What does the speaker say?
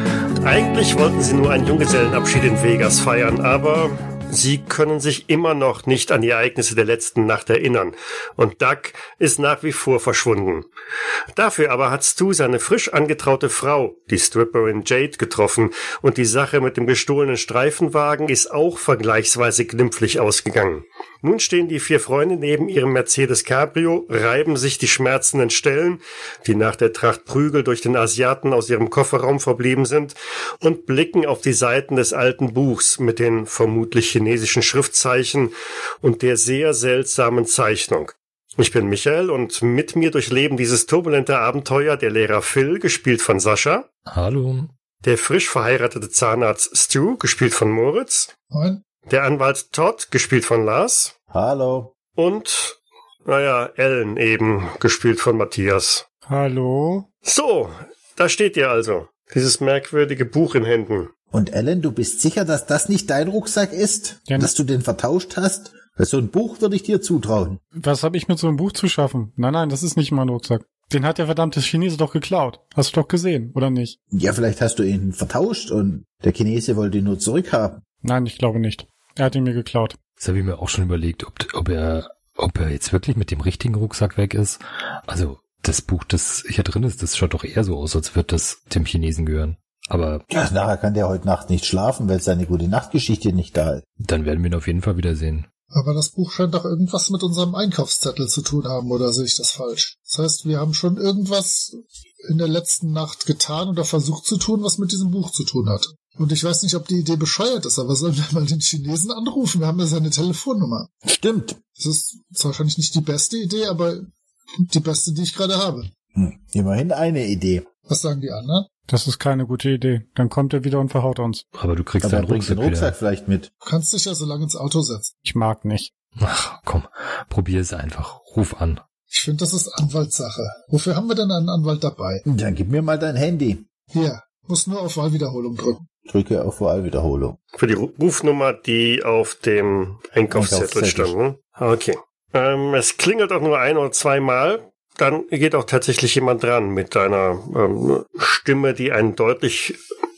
Eigentlich wollten sie nur einen Junggesellenabschied in Vegas feiern, aber sie können sich immer noch nicht an die Ereignisse der letzten Nacht erinnern. Und Doug ist nach wie vor verschwunden. Dafür aber hat Stu seine frisch angetraute Frau, die Stripperin Jade, getroffen und die Sache mit dem gestohlenen Streifenwagen ist auch vergleichsweise glimpflich ausgegangen. Nun stehen die vier Freunde neben ihrem Mercedes Cabrio, reiben sich die schmerzenden Stellen, die nach der Tracht Prügel durch den Asiaten aus ihrem Kofferraum verblieben sind, und blicken auf die Seiten des alten Buchs mit den vermutlich chinesischen Schriftzeichen und der sehr seltsamen Zeichnung. Ich bin Michael und mit mir durchleben dieses turbulente Abenteuer der Lehrer Phil, gespielt von Sascha, Hallo. der frisch verheiratete Zahnarzt Stu, gespielt von Moritz, Moin. der Anwalt Todd, gespielt von Lars, Hallo. Und, naja, Ellen eben, gespielt von Matthias. Hallo? So, da steht ihr also. Dieses merkwürdige Buch in Händen. Und Ellen, du bist sicher, dass das nicht dein Rucksack ist? Genau. Ja, dass du den vertauscht hast? Weil So ein Buch würde ich dir zutrauen. Was habe ich mit so einem Buch zu schaffen? Nein, nein, das ist nicht mein Rucksack. Den hat der verdammte Chinese doch geklaut. Hast du doch gesehen, oder nicht? Ja, vielleicht hast du ihn vertauscht und der Chinese wollte ihn nur zurückhaben. Nein, ich glaube nicht. Er hat ihn mir geklaut. Das habe ich mir auch schon überlegt, ob, ob er, ob er jetzt wirklich mit dem richtigen Rucksack weg ist. Also, das Buch, das hier drin ist, das schaut doch eher so aus, als würde das dem Chinesen gehören. Aber Ja, nachher kann der heute Nacht nicht schlafen, weil seine gute Nachtgeschichte nicht da ist. dann werden wir ihn auf jeden Fall wiedersehen. Aber das Buch scheint doch irgendwas mit unserem Einkaufszettel zu tun haben, oder sehe ich das falsch? Das heißt, wir haben schon irgendwas in der letzten Nacht getan oder versucht zu tun, was mit diesem Buch zu tun hat. Und ich weiß nicht, ob die Idee bescheuert ist, aber sollen wir mal den Chinesen anrufen? Wir haben ja seine Telefonnummer. Stimmt. Das ist zwar wahrscheinlich nicht die beste Idee, aber die beste, die ich gerade habe. Hm, immerhin eine Idee. Was sagen die anderen? Das ist keine gute Idee. Dann kommt er wieder und verhaut uns. Aber du kriegst Aber er deinen bringt Rucksack, den Rucksack wieder. vielleicht mit. Du kannst dich ja so lange ins Auto setzen. Ich mag nicht. Ach, komm, probier es einfach. Ruf an. Ich finde, das ist Anwaltssache. Wofür haben wir denn einen Anwalt dabei? Dann gib mir mal dein Handy. Hier, muss nur auf Wahlwiederholung drücken. Drücke auf Wahlwiederholung. Für die Ru- Rufnummer, die auf dem Einkaufszettel Einkaufszettel. stand. Ne? Okay. Ähm, es klingelt auch nur ein oder zweimal. Dann geht auch tatsächlich jemand dran mit einer ähm, Stimme, die einen deutlich